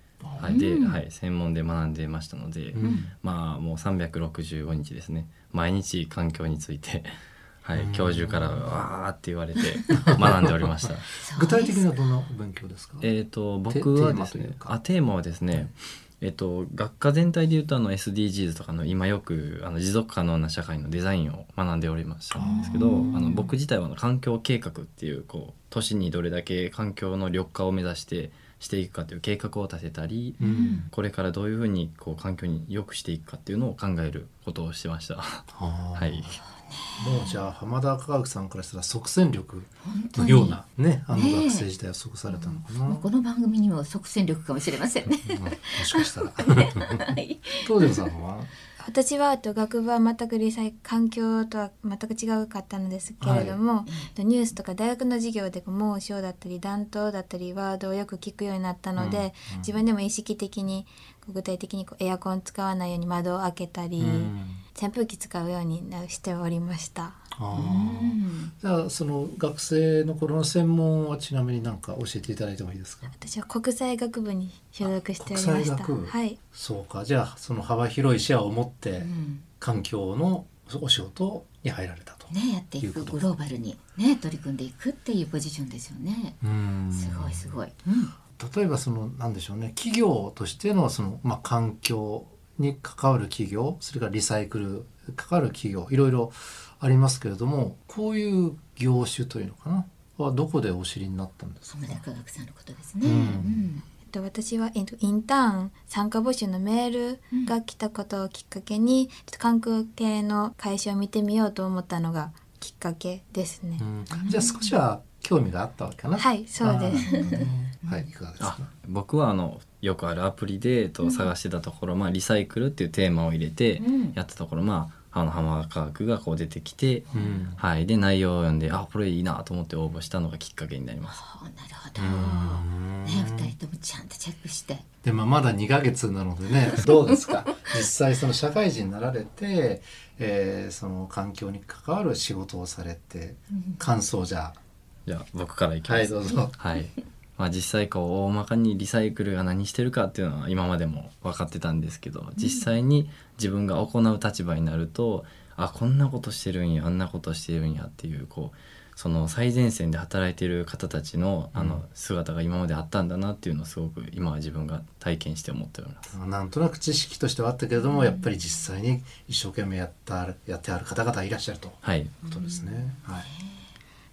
はいでうんはい、専門で学んでましたので、うんまあもう365日ですね毎日環境について、はういん、教授からわーって言われて学んでおりました。具体的にはどんな勉強ですかえっと僕はですテーマといねうかあテーマはですねえっと、学科全体でいうとあの SDGs とかの今よくあの持続可能な社会のデザインを学んでおりましたんですけどあの僕自体はあの環境計画っていうこう都市にどれだけ環境の緑化を目指してしていくかという計画を立てたり、うんこれからどういうふうにこう環境に良くしていくかっていうのを考えることをしてました。はあはい、もうじゃあ浜田科学さんからしたら即戦力本当のにようなねあのねえ学生時代を過ごされたのかな、もうこの番組にも即戦力かもしれませ んね。うんもしか したらはい東條さんは私はあと学部は全くリサイ環境とは全く違うかったのですけれども、とニュースとか大学の授業でこう猛暑だったり暖冬だったりワードをよく聞くようになったので、うんうん自分でも意識的にこう具体的にこうエアコン使わないように窓を開けたり、うん扇風機使うようになしておりました。あーうんじゃあその学生の頃の専門はちなみになんか教えていただいてもいいですか私は国際学部に所属しておりあま国際した。学部はい、そうかじゃあその幅広い視野を持ってうん環境のお仕事に入られたと。ね、やっていいうこくとグローバルに、ね、取り組んでいくっていうポジションですよね。うんすごいすごい。うん例えばそのなんでしょうね企業としてのその、まあ、環境に関わる企業それからリサイクルに関わる企業いろいろありますけれどもこういう業種というのかなはどこでお知りになったんですか浜田科学さんのことですね。うんうんえっと私はえっとインターン参加募集のメールが来たことをきっかけに、ちょっと観光系の会社を見てみようと思ったのがきっかけですねう。んじゃあ少しは興味があったわけかな。はい、そうです。す、ねはい、いかがですあか僕はあのよくあるアプリで、えっと、探してたところ、まあ、リサイクルっていうテーマを入れてうんやったところ、まあ、あの浜川学がこう出てきて、うんはい、で内容を読んであこれいいなと思って応募したのがきっかけになります。あなるほど。ね、二人ともちゃんとチェックして。でまあまだ2ヶ月なので ねどうですか実際その社会人になられて、えーその環境に関わる仕事をされて感想じゃじゃあ僕からいきあはまいす。どうぞ。はいまあ、実際こう大まかにリサイクルが何してるかっていうのは今までも分かってたんですけど実際に自分が行う立場になるとあこんなことしてるんやあんなことしてるんやっていうこうその最前線で働いてる方たちのあうんの姿が今まであったんだなっていうのをすごく今は自分が体験して思っております。なんとなく知識としてはあったけれども、やっぱり実際に一生懸命やったやってある方々がいらっしゃるというはい、ことですね。はい。